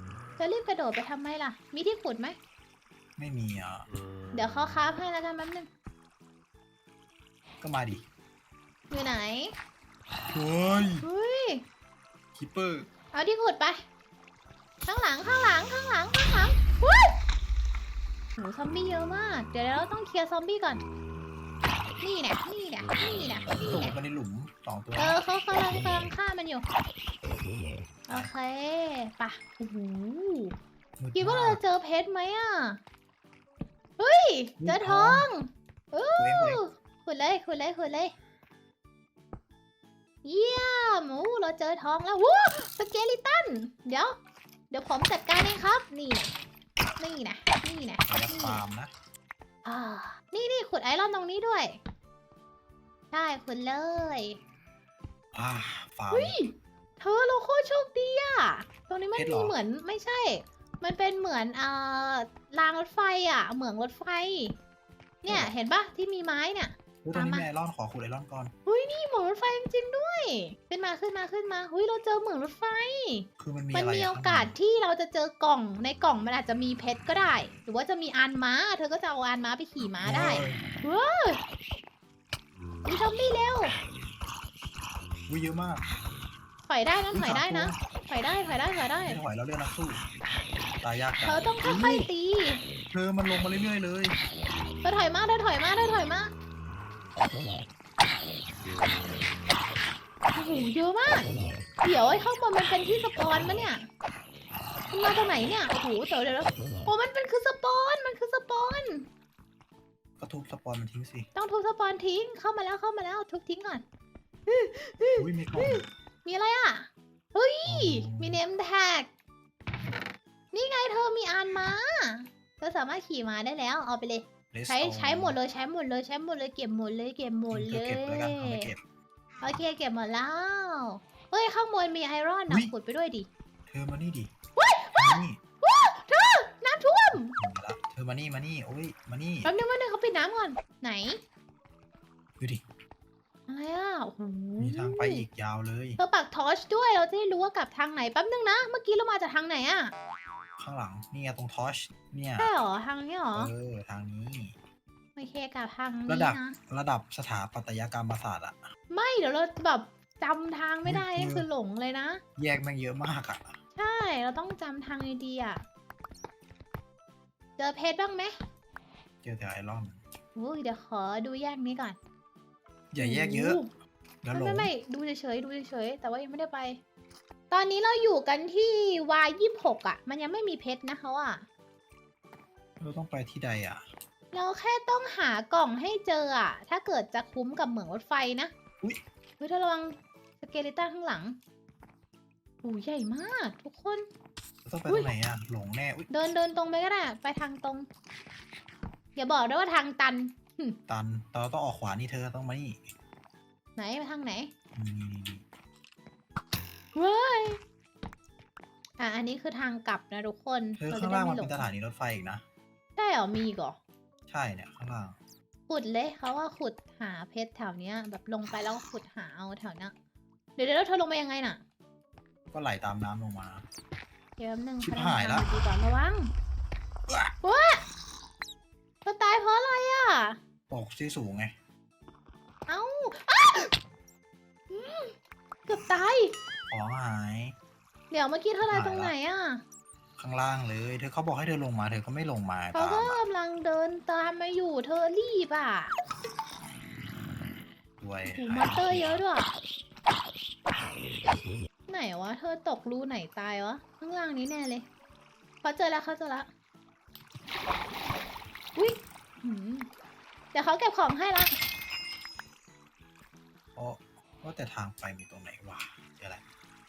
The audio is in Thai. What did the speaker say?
จะรีบกระโดดไปทำไมล่ะ มีที่ขุดไหมไม่มีอะเดี๋ยวเขาคราฟให้แล้วกันแป๊บนึงก็มาดิอยู่ไหนเฮ้ยเฮ้ย คิปเปอร์เอาที่ขุดไป ข้างหลังข้างหลังข้างหลังข้างหลังว้ยโหซอมบี้เยอะมาก เดี๋ยวเราต้องเคลียร์ซอมบี้ก่อน นี่แหละนี่แหละนี่แหละนี่ตกแหละไปในหลุมสองตัวเออเขากำลังกำลังฆ่ามันอยู่ โอเคปะโอ้โหมืดคิดว่าเรามจะเจอเพชรไหมอะ เฮ้ย เจอทองเอตัวเองตัวเองอขุดเลยขุดเลยขุดเลย เยี่ยมโอ้ เราเจอทองแล้ววู้สเกลิตัน เดี๋ยว เดี๋ยวผมจัดการเองครับ นี่นะนี่นะนี่นะเอาละนี่ฟาร์มนะอ่านี่นี่ขุดไอรอนตรงนี้ด้วยใช่ขุดเลย อ่าฟาร์ม เฮ้ยเธอเราโคตรโชคดีอะตรงนี้มันเพชรเหรมีอ เหมือนไม่ใช่ มันเป็นเหมือนเอ่อรางรถไฟอะเหมืองรถไฟ เนี่ยเห็นปะที่มีไม้เนี่ย เฮ้ยตรงนี้ตามมามีไอรอนขอขุดไอรอนก่อนเฮ้ยนี่เหมืองรถไฟจริงๆด้วย ขึ้นมาขึ้นมาขึ้นมาเฮ้ยเราเจอเหมืองรถไฟ คือมันมีมันอะไรมีะโอกาสที่เราจะเจอกล่องในกล่องมันอาจจะมีเพชรก็ได้ หรือว่าจะมีอานม้า เธอก็จะเอาอานม้าไปขี่ม้าได้เฮ้ยมีซอมบี้เร็วอุ้ยเยอะมากถอยได้นะอุ๊ถอยได้นะสามถอยได้ถอยได้ถอยได้ตัวไม่ถอยแล้วเรื่องนักสู้ตายยากจัเธอต้องค่อยๆตี เธอมันลงมาเรื่อยๆเลยเธอถอยมาเธอถอยมาเธอถอยมา โอ้โหเยอะมาก เดี๋ยวไอ้ข้างบนมันเป็นที่สปอนมะเนี่ยมันมาจากไหนเนี่ย โอ้โหเดี๋ยวเดี๋ยวเดี๋ยวโอ้มันเป็นคือสปอน มันคือสปอน ก็ทุบสปอนมันทิ้งสิต้องทุบสปอนทิ้ง เข้ามาแล้วเข้ามาแล้วทุบทิ้งก่อน อุ้ยมีกล่องมีอะไรอะ เฮ้ยอ๋อมีเนมแท็ก นี่ไงเธอมีอานม้าเธอสามารถขี่ม้าได้แล้ว เอาไปเลย ใช้ใช้หมดเลยใช้หมดเลยใช้หมดเลยเก็บหมดเลยเก็บหมดเธเลอยเก็บแล้วกันเอาไปเก็บโอเคเก็บหมดแล้วเฮ้ยข้างบนมีไอรอนนะอุ๊ยขุดไปด้วยดิเธอมานี่ดินี่น้ำท่วมมาละเธอมานี่มานี่โอ้ยมานี่แป๊บนึงแป๊บนึงเขาปิดน้ำก่อนไหนดูดิอะไรอะโอ้โหมีทางไปอีกยาวเลยเธอปักทอชด้วยเราจะได้รู้ว่ากลับทางไหนแป๊บนึงนะเมื่อกี้เรามาจากทางไหนอะข้างหลังนี่ไงตรงทอชเนี่ยใช่หรอทางนี้หรอเออทางนี้ โอเคกลับทางนี้ระดับนะระดับสถาปัตยกรรมศาสตร์อะไม่เดี๋ยวเราแบบจำทางไม่ได้อุ๊ยนี่คือหลงเลยนะ แยกแม่งเยอะมากอะใช่ เราต้องจำทางดีๆอะ เจอเพชรบ้างไหมเจอแต่ไอรอนอุ้ยเดี๋ยวขอดูแยกนี้ก่อนอย่าแยกเยอะโเดี๋ยวหลไม่งไม่ไม่ดูเฉยๆดูเฉยๆแต่ว่ายังไม่ได้ไป ตอนนี้เราอยู่กันที่วายยี่หกอะ มันยังไม่มีเพชรนะคะอะ เราต้องไปที่ใดอะ เราแค่ต้องหากล่องให้เจออะถ้าเกิดจะคุ้มกับเหมืองรถไฟนะอุ๊ย เฮ้ยถ้าระวังสเกเลตันข้างหลังโอ้ใหญ่มากทุกคนเราต้องไปอุ๊ตรยงไหนอะหลงแน่อุ๊ยเดินเดินตรงไปก็ได้ไปทางตรง อย่าบอกด้วยว่าทางตัน ตันแต่เราต้องออกขวานี่เธอต้องมานี่ไหนไปทางไหน นี่นี่นี่เว้ย อะ อันนี้คือทางกลับนะทุกคนเธอรข้างล่างจะมันได้เป็นสถานีรถไฟอีกนะ ได้เหรอ มีอีก่อใช่เนี่ยข้างล่าง ขุดเลยเขาว่าขุดหาเพชรแถวเนี้ย แบบลงไปแล้วขุดหาเอาแถวเนี้ยเดี๋ยวเดี๋ยวแล้วเธอลงไปยังไงน่ะก็ไหลตามน้ำลงมา เดี๋ยวแป๊บนึงชิบหายละดีก่อนระวังว้าว้าเธอตายเพราะอะไรอะ ตกที่สูงไง เอ้าอ้าอืมเกือบตาย ของหาย เดี๋ยวเมื่อกี้เธอไลน์หายตรงละไหนอะ ข้างล่างเลย เธอเขาบอกให้เธอลงมา เธอก็ไม่ลงมาเขาตามก็อะกำลังเดินตามมาอยู่เธอรีบอะด้วยโหูมอนเตอร์เยอะด้วย ไหนวะ เธอตกรูไหนตายวะ ข้างล่างนี้แน่เลยเขาเจอแล้วเขาเจอแล้วอุ้ยหืมเดี๋ยวเขาเก็บของให้ละ โอ้ว่าแต่ทางไปมีตรงไหนวะเดี๋ยวอะไร